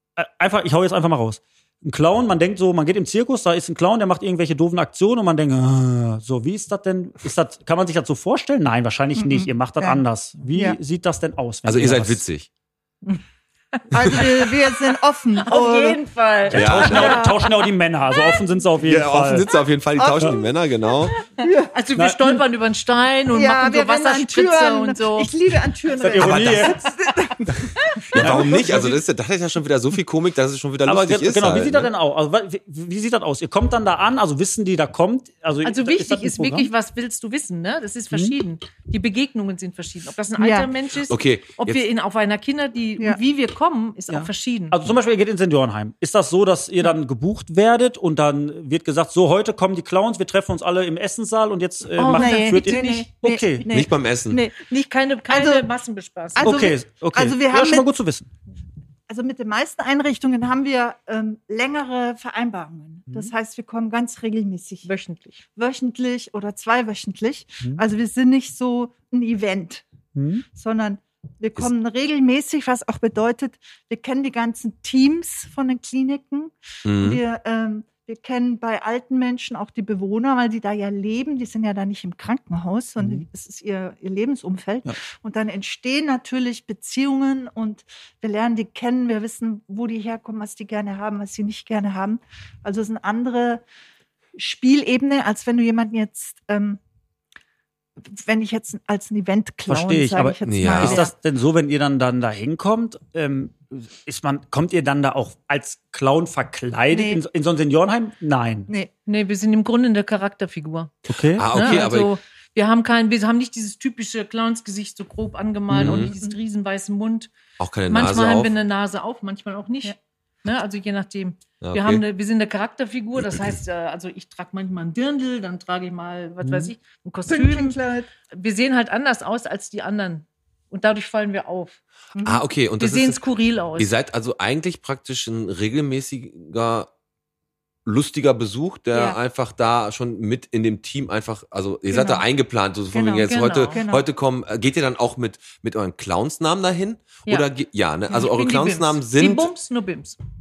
äh, einfach, ich hau jetzt einfach mal raus. Ein Clown, man denkt so, man geht im Zirkus, da ist ein Clown, der macht irgendwelche doofen Aktionen und man denkt, ah, so, wie ist das denn? Ist das, kann man sich das so vorstellen? Nein, wahrscheinlich Mhm. nicht. Ihr macht das Nein. anders. Wie Ja. sieht das denn aus? wenn also ihr seid das- witzig. Also wir, wir sind offen. Auf jeden Fall. Ja, Tauschen auch, tauschen auch die Männer, also offen sind sie auf jeden ja Fall. offen sitzt auf jeden Fall, die tauschen die Ja. Männer, genau. Also wir Na- stolpern über den Stein und ja, machen wir so rennen an Wasserspritze Türen. und so. Ich liebe an Türen. Das ist ja rennen. Aber Ironie. das, ja, warum nicht? Also das ist, ja- das ist ja schon wieder so viel Komik, dass es schon wieder Aber lustig ge- ist. genau, halt, wie sieht das denn aus? Also, wa- wie, wie sieht das aus? Ihr kommt dann da an, also wissen die, da kommt. Also, also da- wichtig das ein ist, Programm? Mhm. wirklich, was willst du wissen? Ne? Das ist verschieden. Die Begegnungen sind verschieden. Ob das ein Ja. alter Mensch ist, Okay, ob jetzt- wir in, auf einer Kinder, die Ja. und wie wir kommen, ist Ja. auch verschieden. Also zum Beispiel, ihr geht ins Seniorenheim. Ist das so, dass ihr dann gebucht werdet und dann wird gesagt, so heute kommen die Clowns, wir treffen uns alle im Essenssaal und jetzt äh, Oh, macht, nee, führt ihr bitte nicht. nicht. Okay. Nee. Nicht beim Essen. Nee. Nicht keine, keine Also- Massenbespaßung. Also okay, okay. also wir ja, haben schon mal mit- gut zu wissen. Also mit den meisten Einrichtungen haben wir ähm, längere Vereinbarungen. Mhm. Das heißt, wir kommen ganz regelmäßig, wöchentlich. wöchentlich oder zweiwöchentlich. Mhm. Also wir sind nicht so ein Event, Hm? sondern Wir kommen regelmäßig, was auch bedeutet, wir kennen die ganzen Teams von den Kliniken. Mhm. Wir, ähm, wir kennen bei alten Menschen auch die Bewohner, weil die da ja leben. Die sind ja da nicht im Krankenhaus, sondern es ist ihr, ihr Lebensumfeld. Ja. Und dann entstehen natürlich Beziehungen und wir lernen die kennen. Wir wissen, wo die herkommen, was die gerne haben, was sie nicht gerne haben. Also es ist eine andere Spielebene, als wenn du jemanden jetzt, ähm, wenn ich jetzt als ein Event klauen, Verstehe ich, aber ich jetzt ja. mal. Ist das denn so, wenn ihr dann, dann da hinkommt? Ähm, ist man, kommt ihr dann da auch als Clown verkleidet Nee. in, so- in so ein Seniorenheim? Nein. Nee, Nee, wir sind im Grunde in der Charakterfigur. Okay. Ah, okay, ne? aber also, wir haben kein, wir haben nicht dieses typische Clownsgesicht so grob angemalt Mhm. und nicht diesen riesen weißen Mund. auch keine manchmal Nase haben auf. wir eine Nase auf, manchmal auch nicht. Ja. Ne? Also je nachdem. Ja, Wir, Ah, okay. haben eine, wir sind eine Charakterfigur, das heißt, äh, also ich trage manchmal ein Dirndl, dann trage ich mal, was Mhm. weiß ich, ein Kostüm. Pünktchenkleid. Wir sehen halt anders aus als die anderen. Und dadurch fallen wir auf. ah, okay. Und wir das sehen ist, skurril aus. ihr seid also eigentlich praktisch ein regelmäßiger, lustiger Besuch, der Ja. einfach da schon mit in dem Team einfach, also ihr seid da Genau. eingeplant, so von Genau, wegen jetzt genau, heute, genau. heute kommen, äh, geht ihr dann auch mit, mit euren Clownsnamen dahin? Ja. Oder, ge- ja, ne? Also Ich eure bin die Clownsnamen Bims. Die sind Bums, nur Bims.